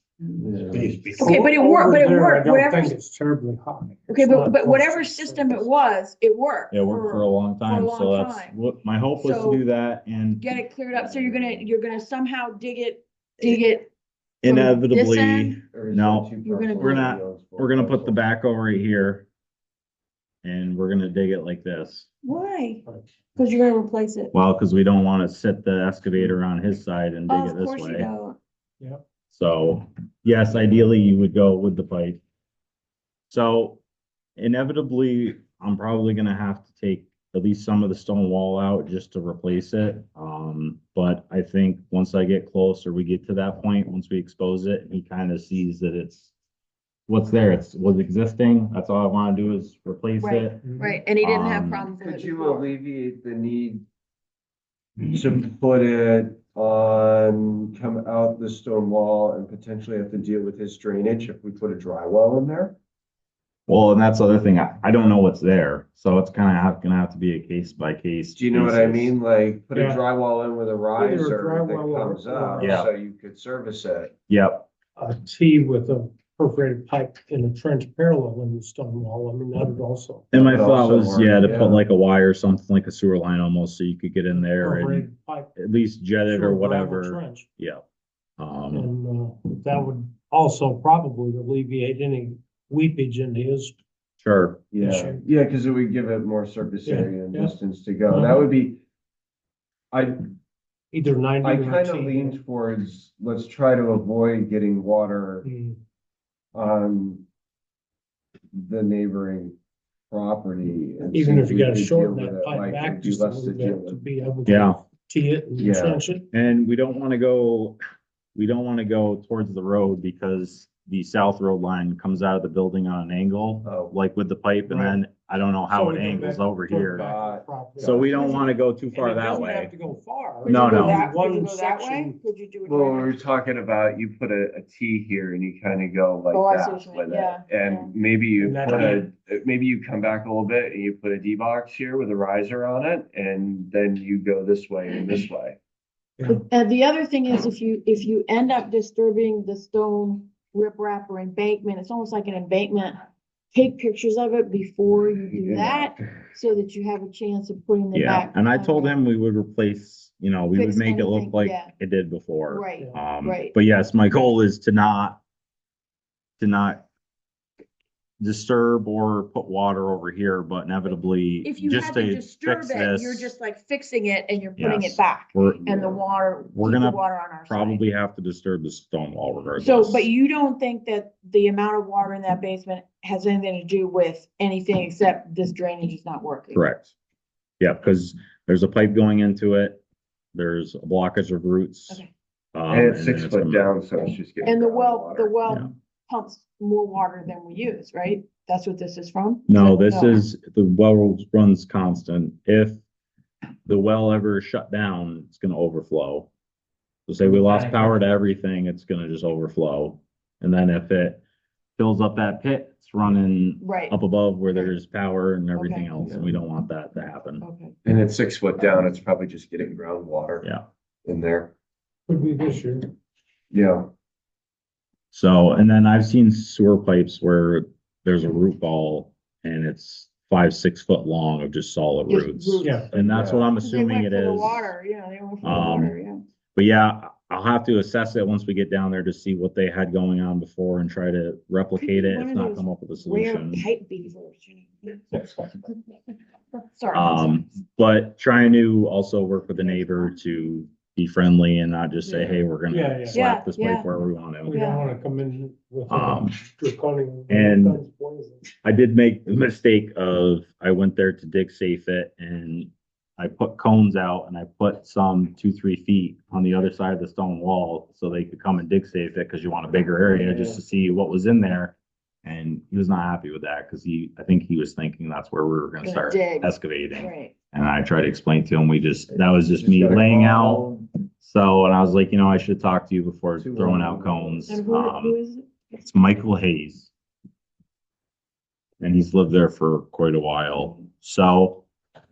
Okay, but it worked- but it worked, Over there, I whatever- don't think it's terribly hot. Okay, It's but, not but whatever close. system it was, it worked. It worked for a long time, long so that's time. what, my hope was So- to do that and Get it cleared up, so you're gonna, you're gonna somehow dig it, dig it, this inevitably, end? No, You're gonna- we're not- we're gonna put the backhoe right here. And we're gonna dig it like this. why? Cause you're gonna replace it. Well, because we don't want to set the excavator on his side and dig Oh, it Of this course you way. don't. So, yes, ideally you would go with the pipe. So inevitably, I'm probably gonna have to take at least some of the stone wall out just to replace it. Um, but I think once I get close or we get to that point, once we expose it, he kind of sees that it's what's there, it's was existing. That's all I want to do is replace Right. it. Right, and he didn't have Um, problems with Could it you before. alleviate the need to put it on, come out the stone wall and potentially have to deal with his drainage if we put a dry well in there? Well, and that's the other thing. I, I don't know what's there, so it's kind of gonna have to be a case by case. Do you know what I basis. mean? Like, put a Yeah. dry well in with a riser that drywall or- comes up, Yeah. so you could service it. Yep, A T with a perforated pipe in a trench parallel in the stone wall, I mean, that would also. and my But thought also was, yeah, to more, yeah. put like a wire, something like a sewer line almost, so you could get in there and Perforated pipe. at least jet it through a or gravel whatever, trench. yeah. Um, And, uh, that would also probably alleviate any weepage into his, sure, Yeah, Sure. yeah, because it would give it more surface Yeah, area and yeah. Uh-huh. distance to go. That would be, I, either ninety or I T. kind of lean towards, let's try to avoid getting water Mm. on the neighboring property. and Even see if you we gotta could shorten deal with that it, pipe like, back it'd be just a less little to deal bit to with. be able yeah, to tee it and Yeah. trench it. and we don't want to go, we don't want to go towards the road because the south road line comes out of the building on an angle, uh, Oh, like with the pipe, and then I don't know So how we it go angles back- over go here. back Uh, properly. So we don't want to go too And far it that doesn't way. Have to go far. Could you No, go no. that- could you One go that way? section. Could you do it? Well, right we now? were talking about, you put a, a T here and you kind of go Oh, I like see what that you mean. with Yeah, it. And maybe you And that- put a, maybe you come back a little bit and you put a D box here with a riser on it and then you go this way and this way. And uh, the other thing is if you, if you end up disturbing the stone riprap or embankment, it's almost like an embankment. Take pictures of it before you do that, so that you have a chance of putting them Yeah, back. and I on told there. him we would replace, you know, we would Fix make it look anything, like yeah. it did before. Right, Um, right. but yes, my goal is to not, to not disturb or put water over here, but inevitably, if you just have to to disturb fix it, you're this, just like fixing it and you're putting Yes. it back. we're And the water, keep We're the gonna water on our side. probably have to disturb the stone wall regardless. So, but you don't think that the amount of water in that basement has anything to do with anything except this drainage is not working? Correct. Yeah, because there's a pipe going into it, there's a blockage of roots. Okay. um, And it's then six gonna- foot down, so it's just getting. And the ground well, water. the Yeah. well pumps more water than we use, right? That's what this is from? oh, No, this uh, is, the well runs constant. If the well ever shut down, it's gonna overflow. So say we lost power to everything, it's gonna just overflow. And then if it fills up that pit, it's running Right, up above where there's power and everything Okay. else, and we don't want that to happen. okay. And it's six foot down, it's probably just getting groundwater. Yeah. In there, Could be this year. yeah. So, and then I've seen sewer pipes where there's a root ball and it's five, six foot long of just solid Just roots. roots. Yeah. And that's what I'm They assuming went it for the is. Water, yeah, they went for the Um, water, yeah. But yeah, I'll have to assess it once we get down there to see what they had going on before and try to replicate it, One if of not those come up with a Rare solution. pipe beavers, you know. Sorry. Um, but trying to also work with the neighbor to be friendly and not just say, hey, we're Yeah, yeah. gonna Yeah, slap this yeah. pipe wherever we want We to. don't wanna come in with. a Um, draconian- and- I did make the mistake of, I went there to dig safe it and I put cones out and I put some two, three feet on the other side of the stone wall so they could come and dig safe it because you want a bigger area just to see what was in there. And he was not happy with that because he, I think he was thinking that's where we were gonna Gonna start dig. excavating. Right, And I tried to explain to him, we just, that was just me laying out. So, and I was like, you know, I should talk to you before Too throwing long. out cones. and who, who Um, is, it? it's Michael Hayes. And he's lived there for quite a while, so